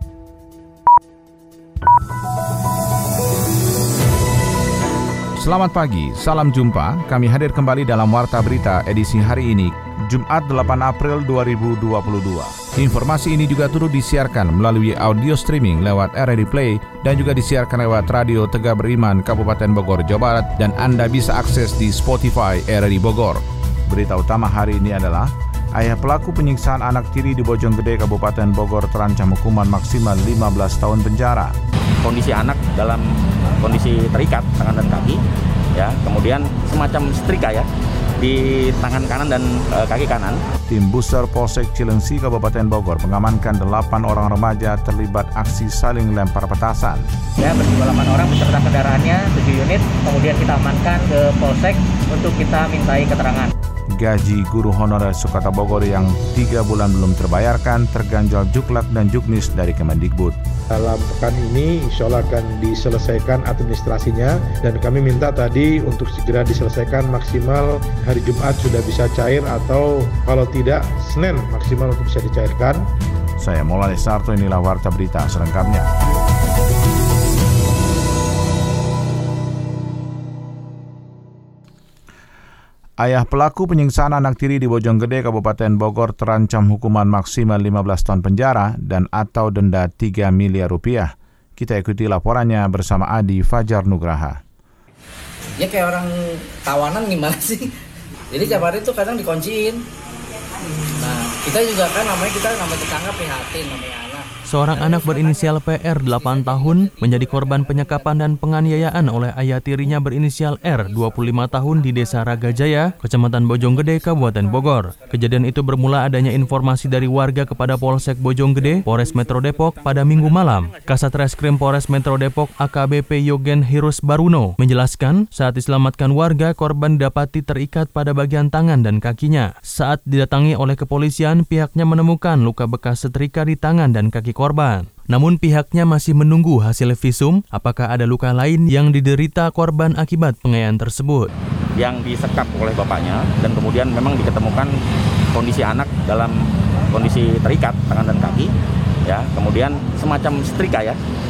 Selamat pagi, salam jumpa. Kami hadir kembali dalam Warta Berita edisi hari ini, Jumat 8 April 2022. Informasi ini juga turut disiarkan melalui audio streaming lewat RRI Play dan juga disiarkan lewat Radio Tegak Beriman Kabupaten Bogor, Jawa Barat dan Anda bisa akses di Spotify RRI Bogor. Berita utama hari ini adalah Ayah pelaku penyiksaan anak tiri di Bojonggede, Kabupaten Bogor terancam hukuman maksimal 15 tahun penjara. Kondisi anak dalam kondisi terikat tangan dan kaki, ya, kemudian semacam setrika ya di tangan kanan dan e, kaki kanan. Tim Buser Polsek Cilengsi, Kabupaten Bogor mengamankan 8 orang remaja terlibat aksi saling lempar petasan. Ya, bersama 8 orang beserta kendaraannya 7 unit, kemudian kita amankan ke Polsek untuk kita mintai keterangan gaji guru honorer Sukata Bogor yang tiga bulan belum terbayarkan terganjal juklak dan juknis dari Kemendikbud. Dalam pekan ini insya Allah akan diselesaikan administrasinya dan kami minta tadi untuk segera diselesaikan maksimal hari Jumat sudah bisa cair atau kalau tidak Senin maksimal untuk bisa dicairkan. Saya Maulana Sarto inilah Warta Berita selengkapnya. Ayah pelaku penyiksaan anak tiri di Bojonggede, Kabupaten Bogor terancam hukuman maksimal 15 tahun penjara dan atau denda 3 miliar rupiah. Kita ikuti laporannya bersama Adi Fajar Nugraha. Ya kayak orang tawanan gimana sih? Jadi tiap hari itu kadang dikunciin. Nah, kita juga kan namanya kita namanya tetangga prihatin namanya Seorang anak berinisial PR 8 tahun menjadi korban penyekapan dan penganiayaan oleh ayah tirinya berinisial R 25 tahun di Desa Ragajaya, Kecamatan Bojonggede, Kabupaten Bogor. Kejadian itu bermula adanya informasi dari warga kepada Polsek Bojonggede, Polres Metro Depok pada minggu malam. Kasat Reskrim Polres Metro Depok AKBP Yogen Hirus Baruno menjelaskan saat diselamatkan warga korban dapati terikat pada bagian tangan dan kakinya. Saat didatangi oleh kepolisian, pihaknya menemukan luka bekas setrika di tangan dan kaki korban. Namun pihaknya masih menunggu hasil visum apakah ada luka lain yang diderita korban akibat penganiayaan tersebut. Yang disekap oleh bapaknya dan kemudian memang diketemukan kondisi anak dalam kondisi terikat tangan dan kaki ya kemudian semacam setrika ya